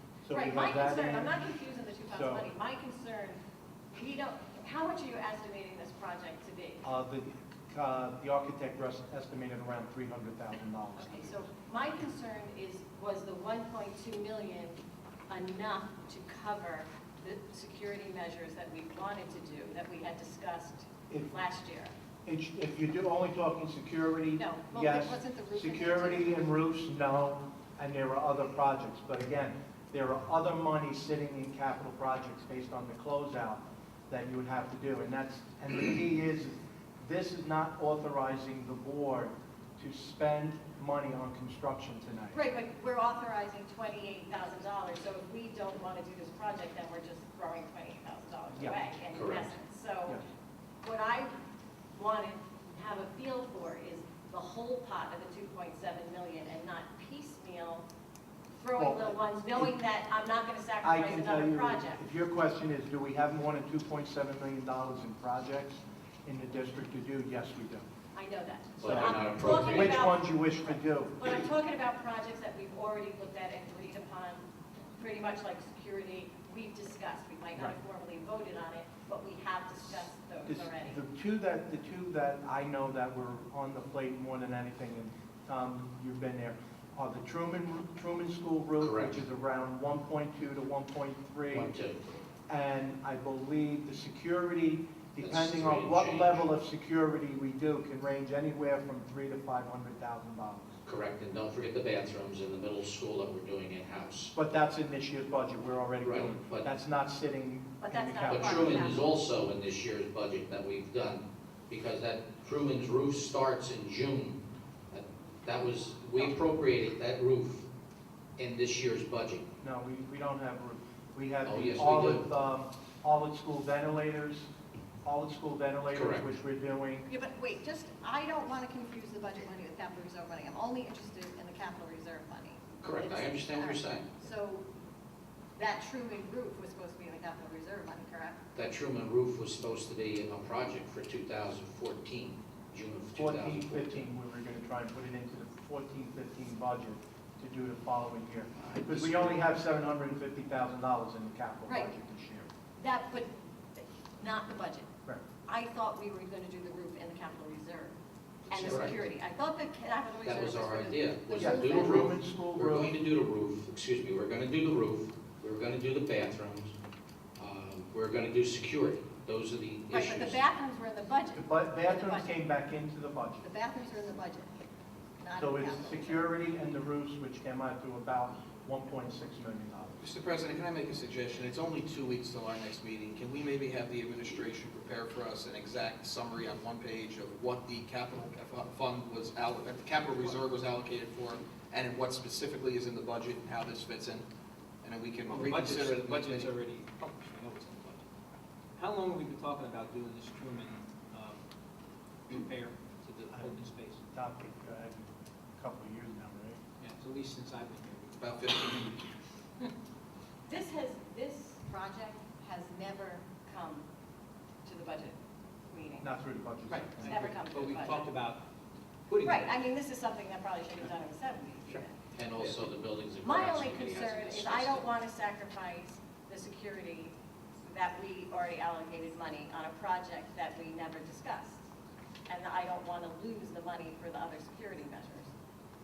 so we Right, have my that in concern, I'm there. not confusing the two So- thousand money, my concern, we don't, how much are you estimating this project to be? Uh, The, uh, the architect res- estimated around $300,000. Okay, so my concern is, was the one point two million enough to cover the security measures that we wanted to do, that we had discussed If, last year? if if you're do- only talking security, No, well, Yes. it wasn't the roof. security and roofs, no, and there are other projects. But again, there are other monies sitting in capital projects based on the closeout that you would have to do. And that's, and the key is, this is not authorizing the board to spend money on construction tonight. Right, but we're authorizing twenty-eight thousand dollars, so if we don't want to do this project, then we're just throwing twenty-eight thousand dollars Yeah. away in Correct. essence. So what I want to have a feel for is the whole pot of the two point seven million and not piecemeal throwing Well, little ones, knowing that I'm not going to I sacrifice can tell another you, project. if your question is, do we have more than $2.7 million in projects in the district to do? Yes, we do. I know that. But they're I'm not talking appropriate. Which about- ones you wish to do? But I'm talking about projects that we've already looked at and agreed upon, pretty much like security, we've discussed, we might not have formally voted on it, but we have discussed those This- already. The two that, the two that I know that were on the plate more than anything, and Tom, you've been there, are the Truman, Truman School route, Correct. which is around 1.2 to 1.3, One, two. and I believe the security, That's depending three on and what change. level of security we do, can range anywhere from three to $500,000. Correct, and don't forget the bathrooms in the middle school that we're doing in-house. But that's in this year's budget, we're already Right, doing. but- That's not sitting But in the that's not capital. But Truman is also in this year's budget that we've done, because that Truman's roof starts in June. That- That was, we appropriated that roof in this year's budget. No, we, we don't have roof. We have Oh, yes, the we Olive, um, Olive School ventilators, Olive School ventilators, Correct. which we're doing. Yeah, but wait, just, I don't want to confuse the budget money with capital reserve money, I'm only interested in the capital reserve money. Correct, I understand what you're saying. So that Truman roof was supposed to be in the capital reserve money, correct? That Truman roof was supposed to be a project for 2014, June of Fourteen, 2014. fifteen, we were gonna try and put it into the fourteen, fifteen budget to do the following year. I Because we disagree. only have seven hundred and fifty thousand dollars in the capital Right. budget this year. That, but not the budget. Right. I thought we were going to do the roof and the capital reserve and the Correct. security. I thought the capital reserve That was was our for the- idea, the was roof to do the and- roof. Truman School We're going roof, to do the roof, excuse me, we're gonna do the roof, we're gonna do the bathrooms, uh, we're gonna do security. Those are the Right, but the issues. bathrooms were in the budget. the bu- bathrooms budget. came back into the budget. The bathrooms are in the budget, not in So the it's capital. security and the roofs, which came out to about one point six million dollars. Mr. President, can I make a suggestion? It's only two weeks till our next meeting. Can we maybe have the administration prepare for us an exact summary on one page of what the capital fu- fund was, allo- uh, the capital reserve was allocated for, and what specifically is in the budget and how this fits in? And then we can Well, the budget's, reconsider it. the budget's already published, I know it's in the budget. How long have we been talking about doing this Truman, um, repair to the open space? topic uh, a couple of years now, right? Yeah, it's at least since I've been here. About fifteen. This has, this project has never come to the budget meeting. Not through the budget. Right. It's never come to But the we've talked budget. about putting. Right, it. I mean, this is something that probably should have been done in the seventies. And also the buildings and My grounds only committee hasn't concern is discussed I it. don't want to sacrifice the security that we already allocated money on a project that we never discussed. And I don't want to lose the money for the other security measures.